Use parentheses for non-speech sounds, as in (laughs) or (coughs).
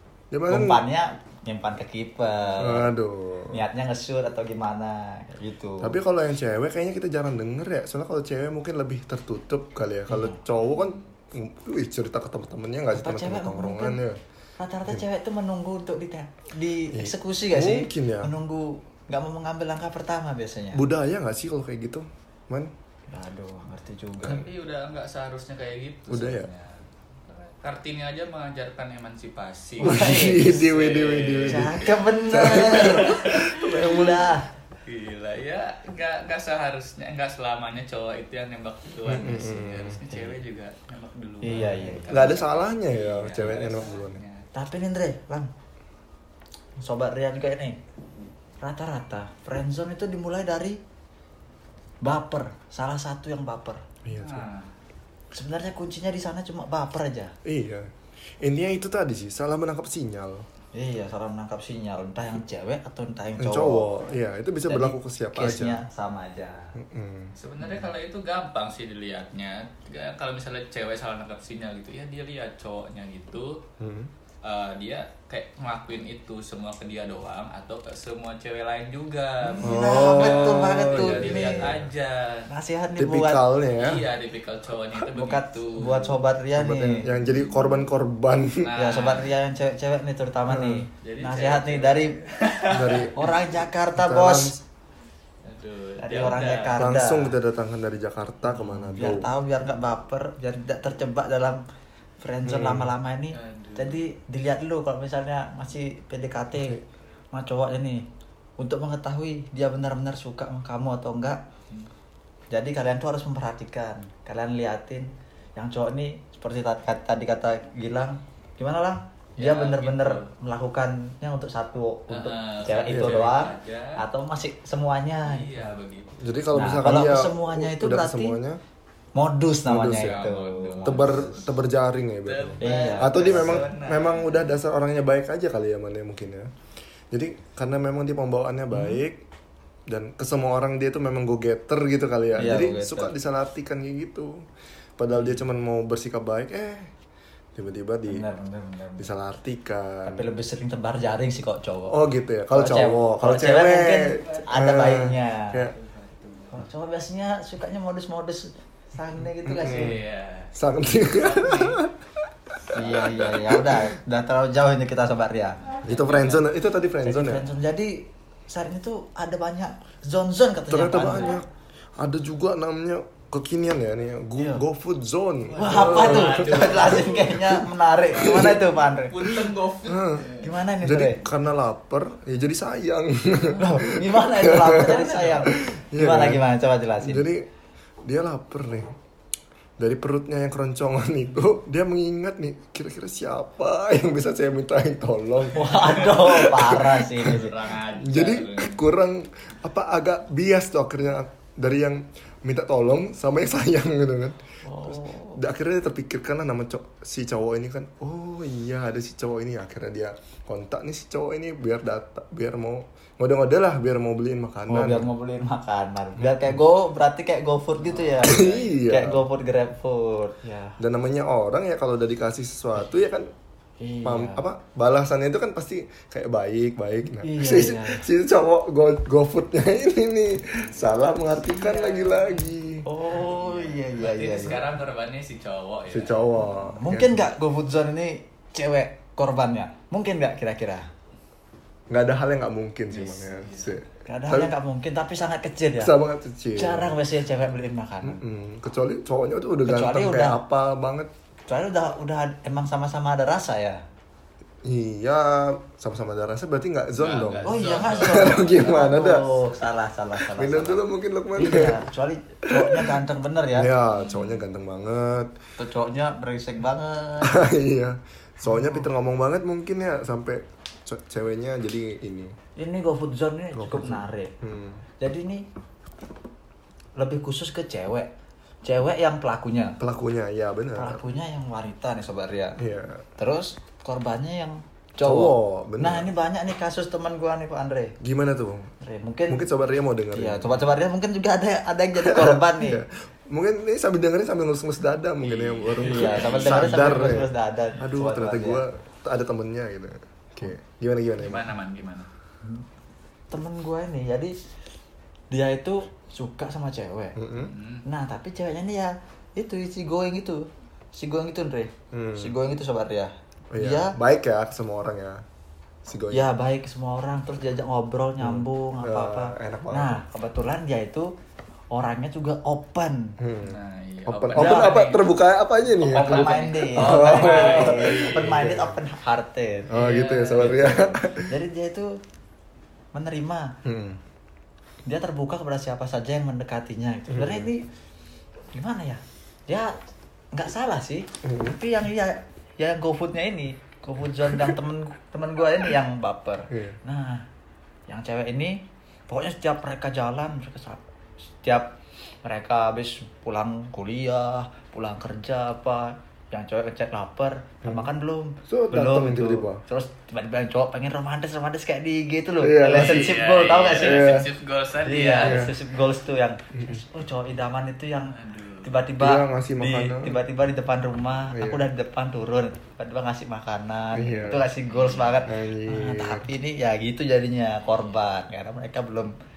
Cuman umpannya nyimpan ke kiper aduh. niatnya ngesur atau gimana kayak gitu Tapi kalau yang cewek kayaknya kita jarang denger ya. Soalnya kalau cewek mungkin lebih tertutup kali ya. Iya. Kalau cowok kan wih cerita ke temen-temennya nggak sih Rata-rata temen-temen cewek tongkrongan mungkin- ya. Iya. rata-rata cewek itu menunggu untuk di di eksekusi gak sih Mungkin ya. menunggu nggak mau mengambil langkah pertama biasanya Budaya nggak sih kalau kayak gitu? Man, aduh nggak ngerti juga tapi udah nggak seharusnya kayak gitu Udah ya? sebenarnya. kartini aja mengajarkan emansipasi Iya, Widih, widih, widih, widih. Cakep bener. Udah. gila ya nggak nggak seharusnya nggak selamanya cowok itu yang nembak duluan sih harusnya cewek juga nembak duluan Iya, iya. nggak ada salahnya ya Iya, cewek nggak ada enak duluan. salahnya. Tapi nih Dre, Bang. Sobat Ria juga ini. Rata-rata friendzone itu dimulai dari baper, salah satu yang baper. Iya. tuh. Nah, Sebenarnya kuncinya di sana cuma baper aja. Iya. Intinya itu tadi sih salah menangkap sinyal. Iya, salah menangkap sinyal entah yang cewek atau entah yang Yang cowok. cowok, iya itu bisa Jadi, berlaku ke siapa case-nya aja. sama aja. Mm. Sebenarnya kalau itu gampang sih dilihatnya. Ya, Kalau misalnya cewek salah nangkap sinyal gitu, ya dia lihat cowoknya gitu. Hmm. eh, dia kayak ngelakuin itu semua ke dia doang atau ke semua cewek lain juga. Oh. Nah, betul banget iya, tuh. Udah ini. dilihat aja. Nasihat nih buat Tipikalnya ya. Iya, tipikal cowoknya itu buat begitu. buat sobat Ria Buat nih. yang, yang jadi (laughs) korban-korban Nah. Ya sobat Ria yang cewek-cewek nih terutama nih. Jadi Nasihat nih cewek-cewek. (laughs) dari dari orang Jakarta, Jakarta, Bos. Jakarta. Betul. Dari kan. Ya orang udah. Jakarta. Langsung kita datangkan dari Jakarta ke Manado. biar tahu biar nggak baper biar tidak terjebak dalam friendzone lama-lama ini Aduh. jadi dilihat dulu kalau misalnya masih PDKT sama cowoknya nih untuk mengetahui dia benar-benar suka sama kamu atau enggak Hmm. jadi kalian tuh harus memperhatikan kalian liatin yang cowok ini seperti ta- ka- tadi kata Gilang gimana lah dia Ya, benar-benar gitu. melakukannya untuk satu untuk Ah, cewek satu itu cewek doang aja. atau masih semuanya Iya begitu. Jadi kalau Nah, misalkan kalau dia kesemuanya itu udah berarti- kesemuanya, modus namanya Modus ya, itu modus. tebar tebar jaring ya berarti. Iya. Atau dia memang memang udah dasar orangnya baik aja kali ya mana mungkin ya. Jadi karena memang dia pembawaannya Hmm. baik dan ke semua orang dia tuh memang go getter gitu kali ya. Iya, Jadi go-getter. suka disalahartikan kayak gitu. Padahal dia cuman mau bersikap baik eh tiba-tiba di benar benar benar disalahartikan. tapi lebih sering tebar jaring sih kok cowok Oh gitu ya. Kalau Kalau cewek- cowok, kalau kalau cewek cewek mungkin ada eh, baiknya. kayak kalau cowok biasanya sukanya modus-modus sana gitu kan sih Iya. sangat iya iya iya udah udah terlalu jauh ini kita sobat Ria (laughs) itu friendzone itu tadi jadi friendzone ya friendzone. jadi saat ini tuh ada banyak zone-zone katanya ternyata Pak. banyak ada juga namanya kekinian ya nih go, Iya. food zone wah apa tuh coba jelasin kayaknya menarik gimana itu Pak Andre Punten gofood. gimana ini jadi Dre? karena lapar ya jadi sayang Loh, gimana itu Pak Jadi sayang Iya, gimana kan? gimana coba jelasin jadi dia lapar nih dari perutnya yang keroncongan itu dia mengingat nih kira-kira siapa yang bisa saya mintain tolong waduh parah sih ini sih Kurang ajar. Iya, jadi kurang apa agak bias tuh akhirnya dari yang minta tolong sama yang (laughs) sayang gitu kan terus Oh. da- akhirnya dia terpikirkan lah nama cow- si cowok ini kan oh iya ada si cowok ini akhirnya dia kontak nih si cowok ini biar data biar mau ngode-ngode lah biar mau beliin makanan Oh, biar mau beliin makanan. Biar kayak go, berarti kayak GoFood gitu ya. Hmm. (coughs) Iya. Kayak GoFood, GrabFood. Iya. Ya. dan namanya orang ya kalau udah dikasih sesuatu ya kan Iya. pam- apa balasannya itu kan pasti kayak baik baik nah Iya, si, iya. si cowok go gofoodnya (laughs) ini nih salah mengartikan Iya. lagi lagi Oh, iya iya Berarti iya. iya. sekarang korbannya si cowok ya. si cowok Iya. Mungkin nggak GoFood Zone ini cewek korbannya? Mungkin nggak kira-kira? nggak ada hal yang nggak mungkin sih ya. makanya sih iya. Nggak ada halnya nggak mungkin, tapi sangat kecil ya. sama kecil Jarang biasanya cewek beliin makanan. Mm, kecuali cowoknya tuh udah Kecuali ganteng udah- kayak apa banget Soalnya udah udah emang sama-sama ada rasa ya. iya sama-sama ada rasa berarti nggak zone Nggak, dong nggak. Oh iya nggak Aduh, (laughs) gimana dah? Oh, salah salah salah. minum salah. dulu mungkin Lukman (laughs) Iya, kecuali cowoknya ganteng bener ya. ya cowoknya ganteng banget (laughs) Tuh cowoknya berisik banget. iya soalnya Peter ngomong banget mungkin ya sampai ce- ceweknya jadi ini ini GoFood Zone ini cukup menarik. Hmm. Jadi ini lebih khusus ke cewek. Cewek yang pelakunya. pelakunya ya benar Pelakunya yang wanita nih Sobat Ria. iya Terus korbannya yang Cowok, cowok. bener. nah, ini banyak nih kasus teman gua nih Pak Andre. gimana tuh Andre, mungkin mungkin sobat Ria mau ya. dengerin Iya, coba-coba Ria mungkin juga ada ada yang jadi korban nih. Iya. Mungkin ini sambil dengerin sambil ngelus-ngelus dada mungkin ya baru Iya, sambil dengerin sambil sadar ya. ngelus-ngelus dada. Aduh, Sobat ternyata Radia. gue ada temennya gitu. Oke, gimana gimana ya? Gimana man gimana? Temen gua ini jadi dia itu suka sama cewek. Hmm. Nah, tapi ceweknya nih ya itu si going itu. Si going itu, Andre. Hmm. Si going itu sobat Ria. Oh, iya. Dia Baik ya ke semua orang ya. Si Goy. ya baik semua orang terus diajak ngobrol nyambung Ya, apa-apa. enak banget. nah, kebetulan dia itu orangnya juga open. Hmm. Nah, iya. Open, open open apa? nih. Terbuka apa aja nih? ya? Open minded. Oh, open open minded, Iya, open minded, open hearted. Oh gitu ya, (laughs) sobat Ria. Jadi dia itu menerima. Hmm. Dia terbuka kepada siapa saja yang mendekatinya. Gitu. Hmm. Sebenarnya ini gimana ya? Dia nggak salah sih. Hmm. Tapi yang ya yang GoFood-nya ini, GoFood John dan (laughs) temen temen gua ini yang baper. Iya. Nah, yang cewek ini pokoknya setiap mereka jalan, mereka sa- setiap mereka habis pulang kuliah, pulang kerja apa, yang cewek ngecek lapar, "Udah makan belum? Hmm. So, datang belum itu. tiba-tiba. Terus tiba-tiba yang cowok pengen romantis, romantis kayak di IG itu loh. Iya, relationship Iya, goal, tau iya, gak sih? Relationship goals tadi Iya, ya. relationship goals tuh yang oh cowok idaman itu yang Aduh. tiba-tiba Iya, ngasih di makanan. tiba-tiba di depan rumah, Iya. aku udah di depan turun, tiba-tiba ngasih makanan. Iya. Itu ngasih goals banget. Anjir. Ah, tapi ini ya gitu jadinya korban karena mereka belum